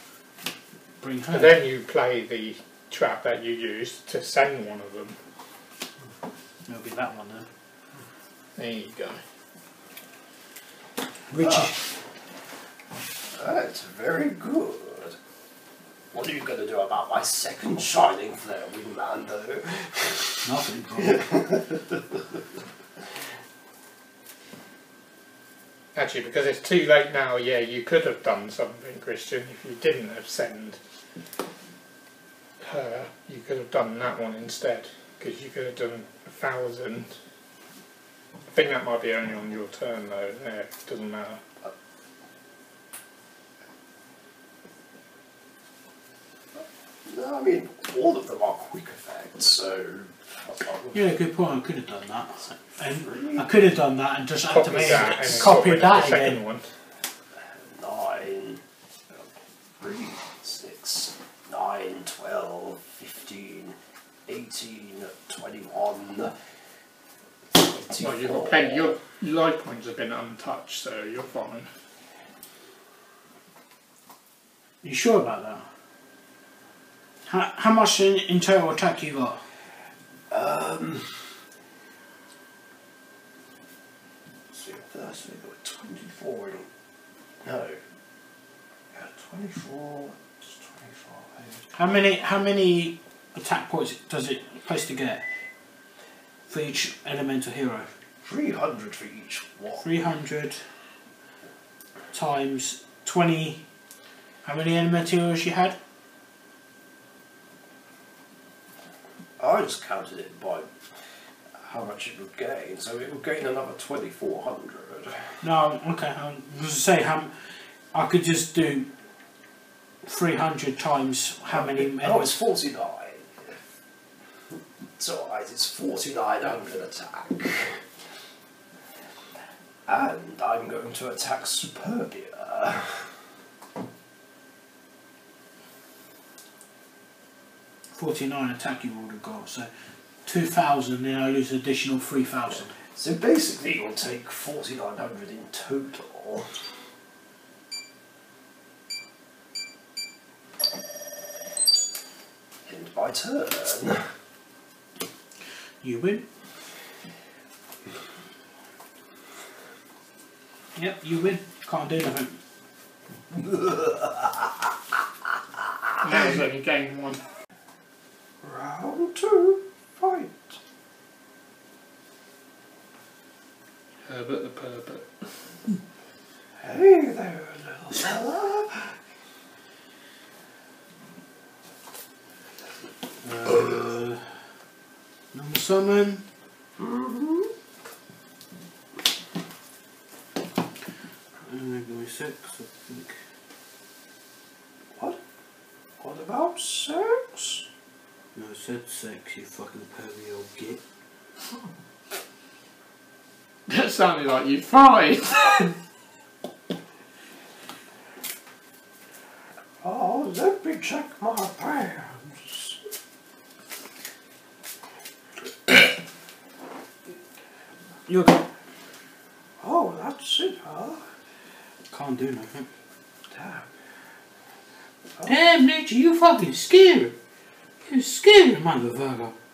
bring her. But then you play the trap that you used to send one of them. It'll be that one then. There you go. Which Ah. that's very good. What are you going to do about my second Shining Flare Wingman, though? nothing. Probably. Actually, because it's too late now, yeah, you could have done something, Christian, if you didn't have sent her. You could have done that one instead, because you could have done a thousand. I think that might be only on your turn though. Yeah, it doesn't matter. No, I mean, all of them are quick effects, so. Yeah, good point. I could have done that. And I could have done that and just Copy activated that it. and Copy copy that again. one. Nine, three, uh, 18, 21, 24. Your, your life points have been untouched, so you're fine. You sure about that? How, how much in, in total attack you got? Um, so first we got 24 No. Yeah, 24, 24. How many, how many attack points does it place to get for each elemental hero? 300 for each one. Three hundred times twenty. How many elemental heroes you had? I just counted it by how much it would gain, so it would gain another 2400. No, okay. I was say how. I could just do three hundred times how many. Oh, it's 49. It's alright, it's 4900 attack. And I'm going to attack Superbia. Forty nine attack you would have got. So two thousand. Then I lose additional three thousand. So basically, you'll take 4900 in total. End my turn. You win. Yep, you win. Can't do nothing. Now it's only game one. Round two, fight. Herbert the Purbert. Hey there, little fella. Uh, number summon. Mm-hmm. Uh, give me six, I think. What? What about sex? No, I said six, you fucking pervy old git. That sounded like you farted. Oh, let me check my You Oh, that's it, huh? can't do nothing. Damn. Oh. Damn, nature, you fucking scary. You scary, motherfucker.